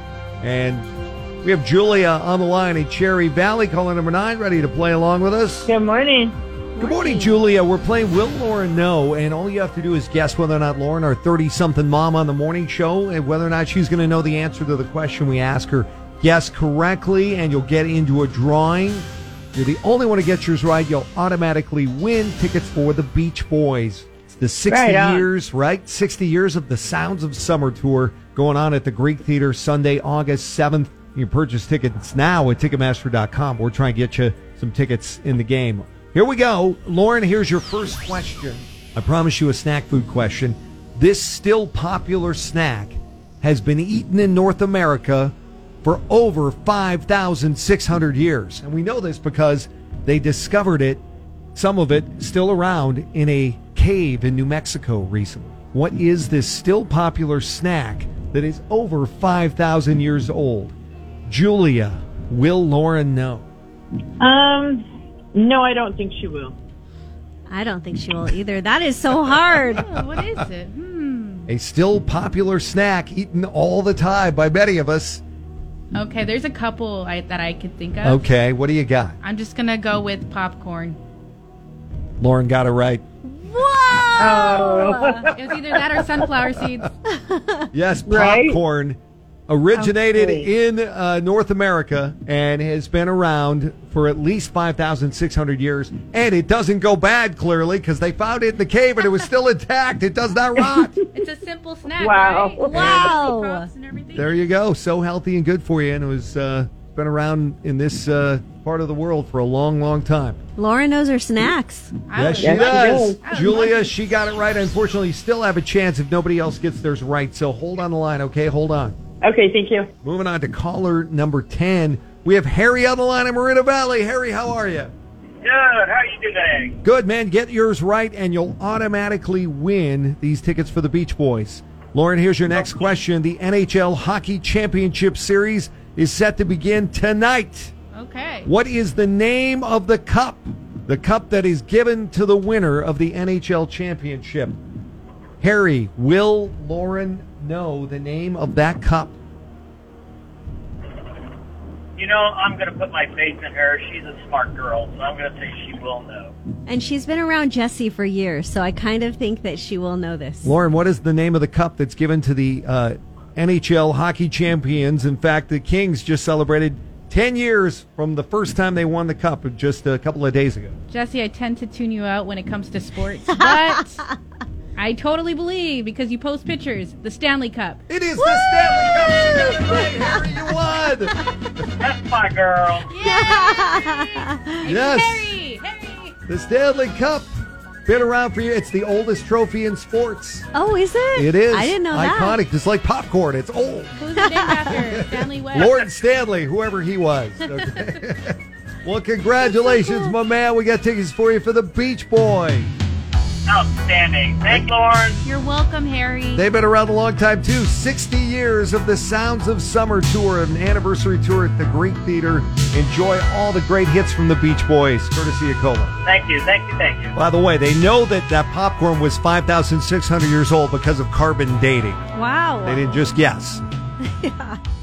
And we have Julia on the line in Cherry Valley calling number nine, ready to play along with us. Good morning. Good morning, Julia. We're playing Will Lauren No, and all you have to do is guess whether or not Lauren, our 30 something mom on the morning show, and whether or not she's going to know the answer to the question we ask her. Guess correctly, and you'll get into a drawing. You're the only one to get yours right. You'll automatically win tickets for the Beach Boys. It's the 60 Right on. years, right? 60 years of the Sounds of Summer tour going on at the Greek Theater Sunday, August 7th. You can purchase tickets now at Ticketmaster.com. We're trying to get you some tickets in the game. Here we go. Lauren, here's your first question. I promise you a snack food question. This still popular snack has been eaten in North America for over 5,600 years. And we know this because they discovered it some of it still around in a cave in New Mexico recently. What is this still popular snack that is over 5,000 years old? Julia, will Lauren know? Um, no, I don't think she will. I don't think she will either. That is so hard. What is it? Hmm. A still popular snack eaten all the time by many of us. Okay, there's a couple I, that I could think of. Okay, what do you got? I'm just gonna go with popcorn. Lauren got it right. Oh. Whoa! It was either that or sunflower seeds. Yes, Right? popcorn originated Okay. in uh, North America and has been around for at least 5,600 years. And it doesn't go bad, clearly, because they found it in the cave and it was still intact. It does not rot. It's a simple snack. Wow. Right? Wow. Props and everything. there you go. So healthy and good for you. And it was uh, been around in this uh, part of the world for a long, long time. Lauren knows her snacks. I Yes, would she love- does. I would Julia, love- she got it right. Unfortunately, you still have a chance if nobody else gets theirs right. So hold on the line, okay? Hold on. Okay, thank you. Moving on to caller number 10. We have Harry on the line in Marina Valley. Harry, how are you? Good. How you doing? Good, man. Get yours right, and you'll automatically win these tickets for the Beach Boys. Lauren, here's your next question. The NHL Hockey Championship Series is set to begin tonight. Okay. What is the name of the cup? The cup that is given to the winner of the NHL Championship. Harry, will Lauren know the name of that cup? You know, I'm going to put my faith in her. She's a smart girl, so I'm going to say she will know. And she's been around Jesse for years, so I kind of think that she will know this. Lauren, what is the name of the cup that's given to the uh, NHL hockey champions? In fact, the Kings just celebrated 10 years from the first time they won the cup just a couple of days ago. Jesse, I tend to tune you out when it comes to sports, but I totally believe because you post picters. The Stanley Cup. It is the Stanley Cup. You got it right, Harry, you won. That's my girl. Yes, Harry, Harry. the Stanley Cup. Been around for you. It's the oldest trophy in sports. Oh, is it? It is. I didn't know Iconic. It's like popcorn. It's old. Who's it named after? Stanley West. Lord Stanley, whoever he was. Okay. well, congratulations, my man. We got tickets for you for the Beach Boy. Outstanding. Thanks, Lauren. You're welcome, Harry. They've been around a long time too. 60 years of the Sounds of Summer tour, an anniversary tour at the Greek Theater. Enjoy all the great hits from the Beach Boys, courtesy of Cola. Thank you. Thank you. Thank you. By the way, they know that that popcorn was 5,600 years old because of carbon dating. that. Wow. They didn't just guess.